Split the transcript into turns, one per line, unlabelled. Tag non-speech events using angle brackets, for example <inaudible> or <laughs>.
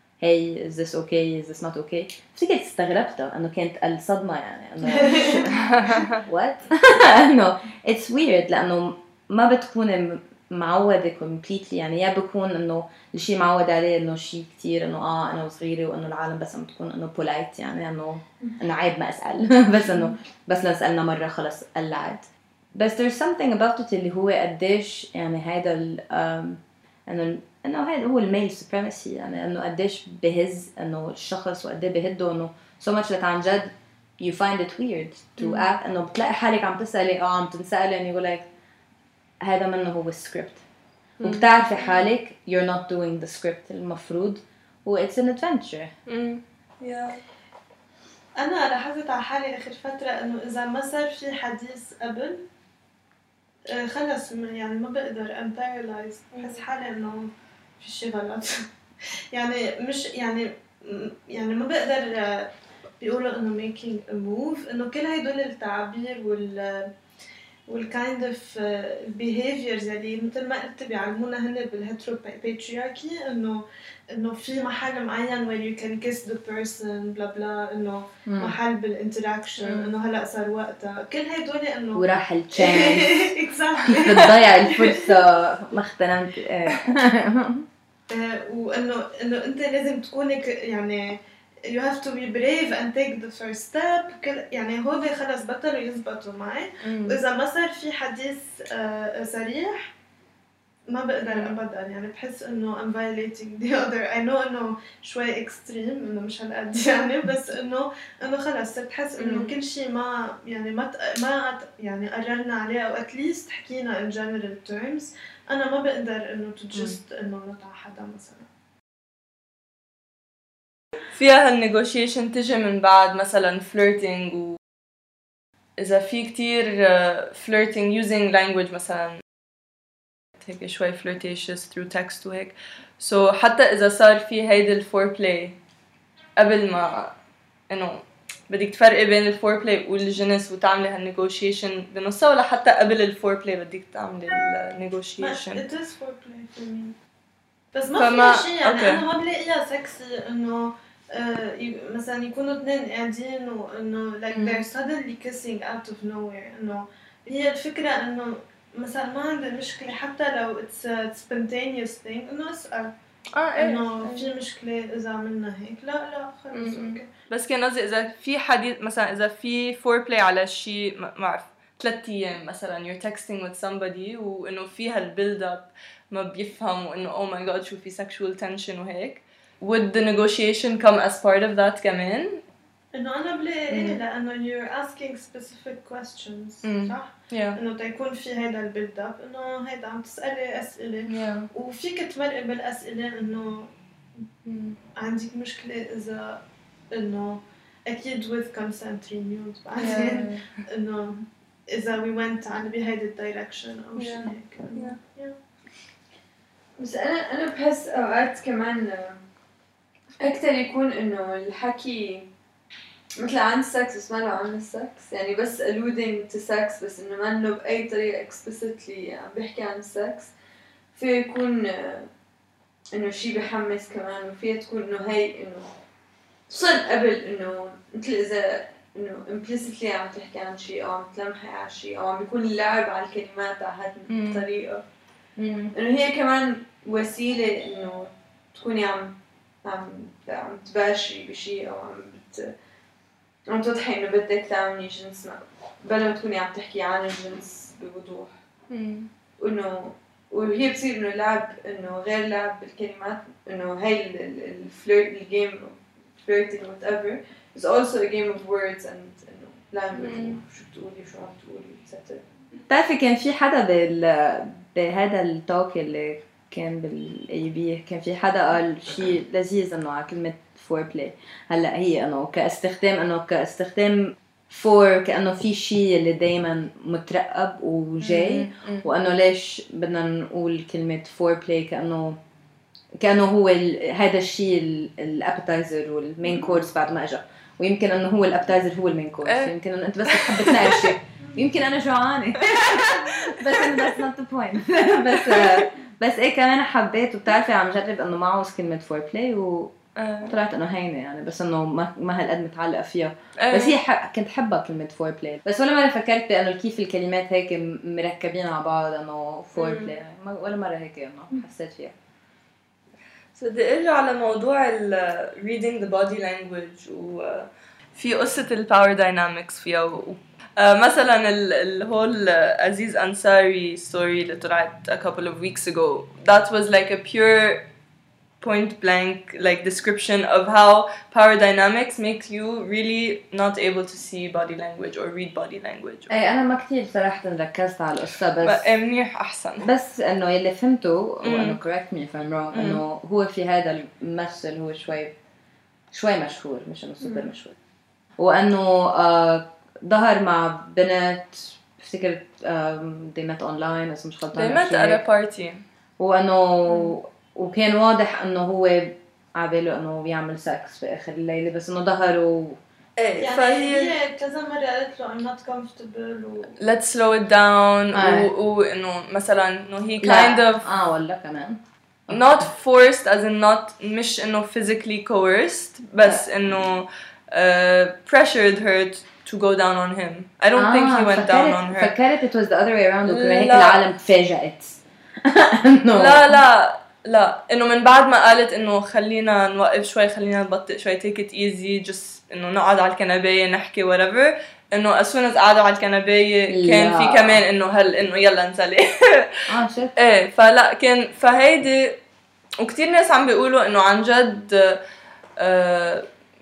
hey is this okay is this not okay افتكرت استغربتها إنه كانت الصدمة يعني إنه <laughs> <laughs> what <laughs> إنه it's weird لأنه ما بتكوني م- معودة completely. يعني يا بكون إنه الشيء معود عليه إنه شيء كتير إنه آه أنا وصغيرة وإنه العالم بس عم تكون إنه polite. يعني إنه إنه عيب ما أسأل. <laughs> بس إنه بس لو سألنا مرة خلص قلعت. بس there's something about it اللي هو قديش يعني هيدا ال إنه إنه هذا هو الميل supremacy. يعني إنه قديش بهز إنه الشخص وقد إيه بهده إنه so much that عن جد you find it weird to act. إنه بتلاقي حالك عم تسألي آه عم تنسألي and you go like هذا منه هو السكريبت وبتعرفي حالك you're not doing the script المفروض و it's an adventure.
يا
أنا لاحظت على حالي آخر فترة إنه إذا ما صار في حديث قبل آه، خلص يعني ما بقدر ام paralyzed بحس حالي إنه في شي غلط. <laughs> يعني مش يعني يعني ما بقدر آه، بيقولوا إنه making a move إنه كل هدول التعابير وال والكايند اوف behaviors اللي مثل ما قلت بيعلمونا هن بالهيترو patriarchy إنه إنه في محل معين where you can kiss the person بلا بلا إنه محل بالانتراكشن إنه هلأ صار وقتها كل هدول إنه
وراح التشانس
اكزاكتلي
كيف بتضيع الفرصة ما اغتنمت إيه <laughs>
وإنه إنه أنت لازم تكوني ك- يعني you have to be brave and take the first step. يعني هول خلص بطلوا يزبطوا معي. واذا ما صار في حديث آه، صريح ما بقدر ابدا يعني بحس إنه I'm violating the other. I know إنه شوي extreme إنه مش هالقد <laughs> يعني بس إنه إنه خلص صرت حس
إنه.
كل شيء ما يعني ما ما يعني قررنا عليه أو اتليست حكينا in general terms. أنا ما بقدر إنه to just إنه نطع حدا مثلا.
فيها هالنيغوشيشن تجي من بعد مثلا flirting و إذا في كتير uh, flirting using language مثلا. هيك شوي flirtatious through text وهيك so حتى إذا صار في هيدي الفوربلاي قبل ما إنه بدك تفرقي بين الفوربلاي والجنس وتعملي هالنيغوشيشن بنصها ولا حتى قبل الفوربلاي بدك تعملي النيغوشيشن
بس ما
فما-
في شيء يعني. أنا ما بلاقيها سكسي إنه آه، مثلا يكونوا اثنين قاعدين وانه like they're suddenly kissing out of nowhere إنه هي الفكرة إنه مثلا ما عندي مشكلة حتى لو it's a spontaneous thing إنه اسأل
آه
إنه في مشكلة إذا عملنا هيك. لا لا خلص. أوكي
بس كان قصدي إذا في حديث مثلا إذا في فور بلاي على شيء ما ما بعرف ثلاث أيام مثلا you're texting with somebody وانه في هالبيلد اب ما بيفهم وانه oh my god شو في sexual tension وهيك. Would the negotiation come as part of that كمان؟
انه أنا بلاقي
إيه.
لأنه you're asking specific questions
مم.
صح؟
yeah
انه تيكون في هيدا البيلد اب انه هيدا عم تسألي اسئلة
yeah
وفيك تمرقي بالاسئله انه عندك مشكله اذا انه أكيد with consent renewed بعدين انه اذا we went على بهيدي الدايركشن أو شيء
Yeah.
هيك
Yeah.
بس أنا أنا بحس اوقات كمان أكثر يكون إنه الحكي مثل عن السكس بس ما له عن السكس يعني بس alluding to sex بس إنه ما إنه بأي طريقة explicitly عم بيحكي عن السكس في يكون آه، إنه شيء بحمس كمان. وفيها تكون إنه هي إنه خصوصا قبل إنه مثل إذا إنه implicitly عم تحكي عن شيء أو عم تلمحي على شيء أو عم بيكون اللعب على الكلمات على هذه. الطريقة. إنه هي كمان وسيلة إنه تكوني عم عم عم تباشري بشيء أو عم بت عم تضحي انه بدك تعملي جنس ما بلا ما تكوني عم تحكي عن الجنس بوضوح. وإنه وهي بصير إنه لعب إنه غير لعب بالكلمات إنه هاي الفليرت الجيم flirting whatever is also a game of words and إنه language. شو بتقولي شو عم تقولي etc
بتعرفي كان في حدا بال بهذا التوك اللي كان بالاي بي كان في حدا قال شيء لذيذ إنه على كلمة فور بلاي هلأ هي إنه كاستخدام إنه كاستخدام فور كأنه في شيء اللي دائما مترقب وجاي وإنه ليش بدنا نقول كلمة فور بلاي كأنه كأنه هو هذا الشيء الابيتايزر والمين كورس بعد ما اجى ويمكن إنه هو الابيتايزر هو المين كورس. يمكن إنه أنت بس بتحب تناقشي. يمكن أنا جوعانة. <laughs> بس that's not the point. <laughs> بس بس إيه كمان حبيت وبتعرفي عم جرب انه ما عاوز كلمه فور بلاي وطلعت انه هينة يعني بس انه ما ما هالقد متعلقة فيها. بس هي. كنت حبها كلمة فور بلاي بس ولا مرة فكرت بأنه كيف الكلمات هيك مركبين على بعض انه فور. بلاي ولا مرة هيك انه حسيت فيها.
بدي ارجع لموضوع ال reading the body language وفي قصة ال power dynamics فيها و... آه، Uh, مثلا اللي هو uh, Aziz Ansari story اللي طلعت a couple of weeks ago. That was like a pure point blank like description of how power dynamics makes you really not able to see body language or read body language.
اي انا ما كثير صراحه ركزت على القصه بس
منيح احسن
بس انه يلي فهمته وانه correct me if I'm wrong انه هو في هذا الممثل هو شوي شوي مشهور مش انه سوبر مشهور وانه ظهر مع بنت بفتكر they met online اذا مش غلطانة
they met at a party.
وأنه وكان واضح أنه هو عباله أنه يعمل سكس في آخر الليلة بس إنه ظهروا
إيه
يعني
فهي
هي كذا مرة قالت له I'm not comfortable و
let's slow it down.
آه.
و- وانه مثلا إنه he kind
لا.
of
آه ولا كمان.
not forced as in not مش إنه physically coerced بس إنه uh, pressured her to go down on him. I don't think he went down on her.
فكرت it was the other way around وكمان. العالم تفاجأت انه <laughs>
لا لا لا. إنه من بعد ما قالت إنه خلينا نوقف شوي خلينا نبطئ شوي take it easy just إنه نقعد على الكنباية نحكي whatever. إنه as soon as قعدوا على الكنباية كان. في كمان إنه هل إنه يلا انزلي <laughs>
آه شفت. <laughs>
إيه فلا كان فهيدي وكتير ناس عم بيقولوا إنه عن جد آه